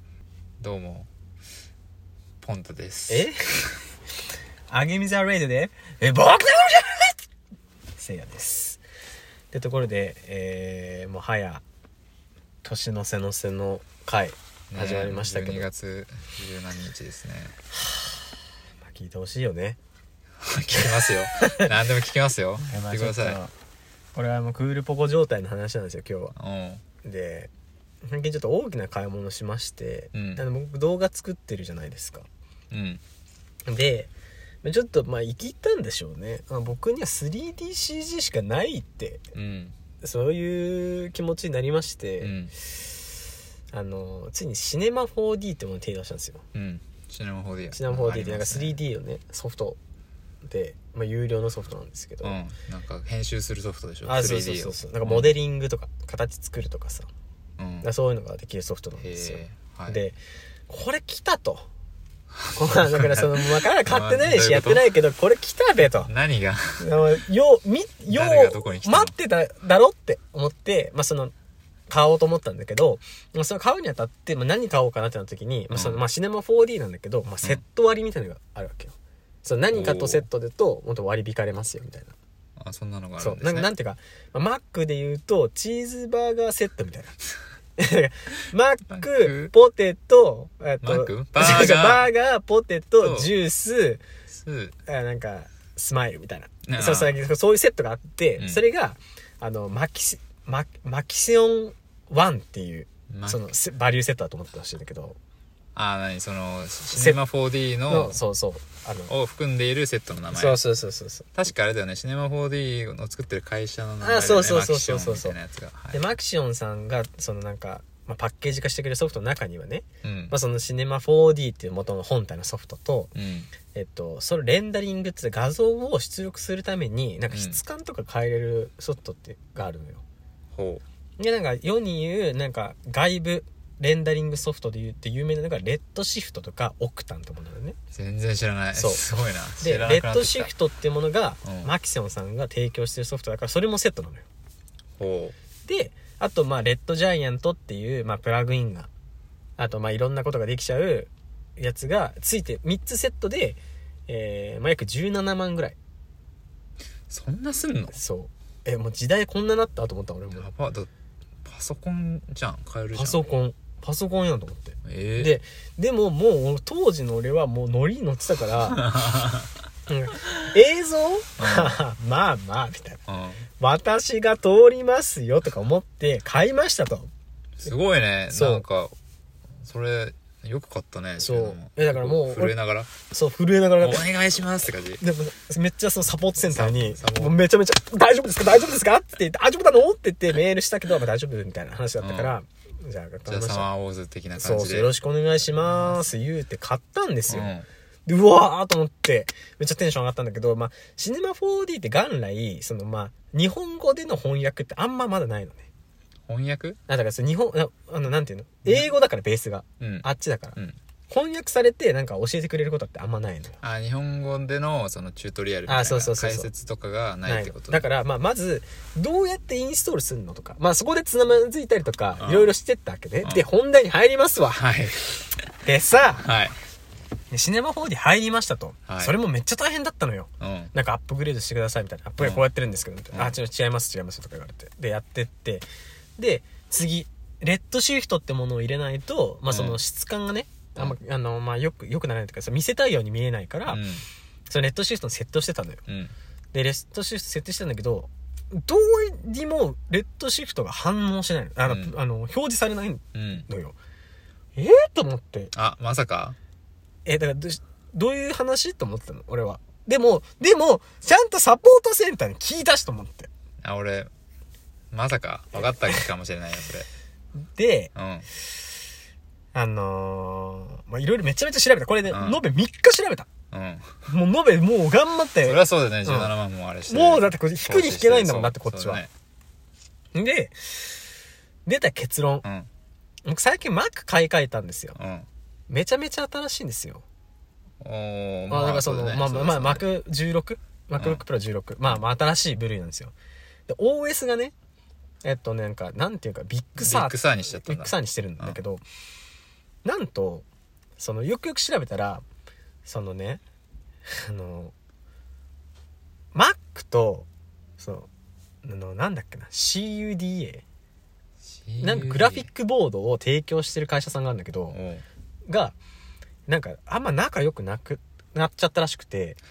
どうもポンタですえ あげみざわレイディオで「え僕のじゃせいやですってところでえー、もう早年の瀬の瀬の回ね始まりましたけど、 12月17日ですね まあ、聞いてほしいよね聞きますよ 何でも聞きますよ言ってくださいまあちょっとこれはもうクールポコ状態の話なんですよ今日はうんで最近ちょっと大きな買い物しまして、うんあの僕動画作ってるじゃないですかうんでちょっとまあ生きったんでしょうねあ僕には 3DCG しかないってうんそういう気持ちになりましうて、んあのついにシネマ 4D ってものに手を出したんですようんシナモン 4D シネマ 4D ってなんかありますね 3D をねソフトで、まあ、有料のソフトなんですけど、うんなんか編集するソフトでしょあ 3D そうをそうそうそうなんかモデリングとか形作るとかさ、うんだからそういうのができるソフトなんへですよえはいでこれ来たと こんなんだからそのまだ買ってないし まあやってないけどこれ来たべと何が あのようみよ誰がどこに来うたの待ってただろって思って、まあ、その買おうと思ったんだけど、まあ、その買うにあたって、まあ、何買おうかなってなった時に、まあそのうんまあ、シネマ 4D なんだけど、まあ、セット割りみたいなのがあるわけよ。その何かとセットでともっと割り引かれますよみたいな。あそんなのがあそうるんでなすんねなんていうか、まあ、マックで言うとチーズバーガーセットみたいな マッマクックポテトえっとマックバ ーバガーポテトそうジュースすあなんかスマイルみたいなあそうそうそういうセットがあって、うんそれがあのマキシママキシオン1っていうマそのせバリューセットだと思ってほしいんだけどあ何そのシネマ 4D ののそうそうあのを含んでいるセットの名前そうそうそうそうそう確かあれだよねシネマ 4D の作ってる会社の名前だよあねそうそうそうそうそうそうマキシオンみたいなやつが、はいでマキシオンさんがそのなんか、まあ、パッケージ化してくれるソフトの中にはね、うんまあ、そのシネマ 4D っていう元の本体のソフトと、うんえっと、そのレンダリングって画像を出力するためになんか質感とか変えれるソフトってがあるのよ。ほでなんか世に言うなんか外部レンダリングソフトで言って有名なのがレッドシフトとかオクタンってものだよねう全然知らないそうすごいなで知らレなくなッってドきシたフトってものが、うんマキセオンさんが提供してるソフトだからそれもセットなのよほであとまあレッドジャイアントっていう、まあ、プラグインがあとまあいろんなことができちゃうやつがついて3つセットで、えーまあ、約17万ぐらいうそんなすんのやそうえもう時代こんななったと思った俺もばだパソコンじゃん買えるじゃパんソンコンパソコンやんと思ってええででももう当時の俺はもうノリに乗ってたから うん映像 まあまあみたいなうん、私が通りますよとか思って買いましたとすごいねそうなんかそれよく買ったねそう自分もえだからもう震えながらそう震えなが「らお願いします」って感じでもめっちゃそのサポートセンターにサポートもうめちゃめちゃ「大丈夫ですか大丈夫ですか?」って言って「大丈夫なの?」って言ってメールしたけど「まあ大丈夫」みたいな話だったから、じゃあじゃ買あいまサしたマーウォーズ的なそ感うじそうでよろしくお願いします言うて買ったんですよ、うんでうわーと思って、めっちゃテンション上がったんだけど、まあ、シネマ 4D って元来、そのまあ、日本語での翻訳ってあんままだないのね。翻訳あだからその日本、ああの、なんていうの英語だからベースが。うんあっちだからう。ん翻訳されてなんか教えてくれることってあんまないのよ。あ日本語でのそのチュートリアルみたいあなそうそうそうそう解説とかがないってことのだから、まあ、まず、どうやってインストールするのとか、まあ、そこでつまずいたりとかう、んいろいろしてったわけねう。んで、本題に入りますわ。はいでさ、はいシネマ 4D 入りましたと。はいそれもめっちゃ大変だったのよ。うんなんかアップグレードしてくださいみたいなアップグレードこうやってるんですけど、みたいなあちょっと違います違いますとか言われてでやってってで次レッドシフトってものを入れないと、まあ、その質感がね、うんあんまあのまあ、よくよくならないというかその見せたいように見えないから、うんそのレッドシフトに設定してたのようんでレッドシフト設定したんだけどどうにもレッドシフトが反応しないのあの、うんあの表示されないうんのよえー、と思ってあまさかえだからどうしどういう話と思ってたの俺はでもでもちゃんとサポートセンターに聞いたしと思ってあ俺まさか分かったかもしれないよそれでうんあのーまあいろいろめちゃめちゃ調べたこれね、うん延べ3日調べたうんもう延べもう頑張っそれてはそうだよね17万もあれしてもうだってこれ引くに引けないんだもんだってこっちはそうで出た結論そうだね僕最近 Mac 買い替えたんですようんうんめちゃめちゃ新しいんですよ、おーまあ、だからそのうだねまあまあ、まあ、そうだね Mac16Mac6 Pro16、まあまあ新しい部類なんですよで OS がねえっとねなんかなんていうかビッグビサーッっグてサーにしちゃったビんッだグサーにしてるんだけど、なんとそのよくよく調べたらそのねあのマックとそのあのなんだっけな CUDA なんかグラフィックボードを提供してる会社さんがあるんだけど、おうがなんかあんま仲良くなくなっちゃったらしくて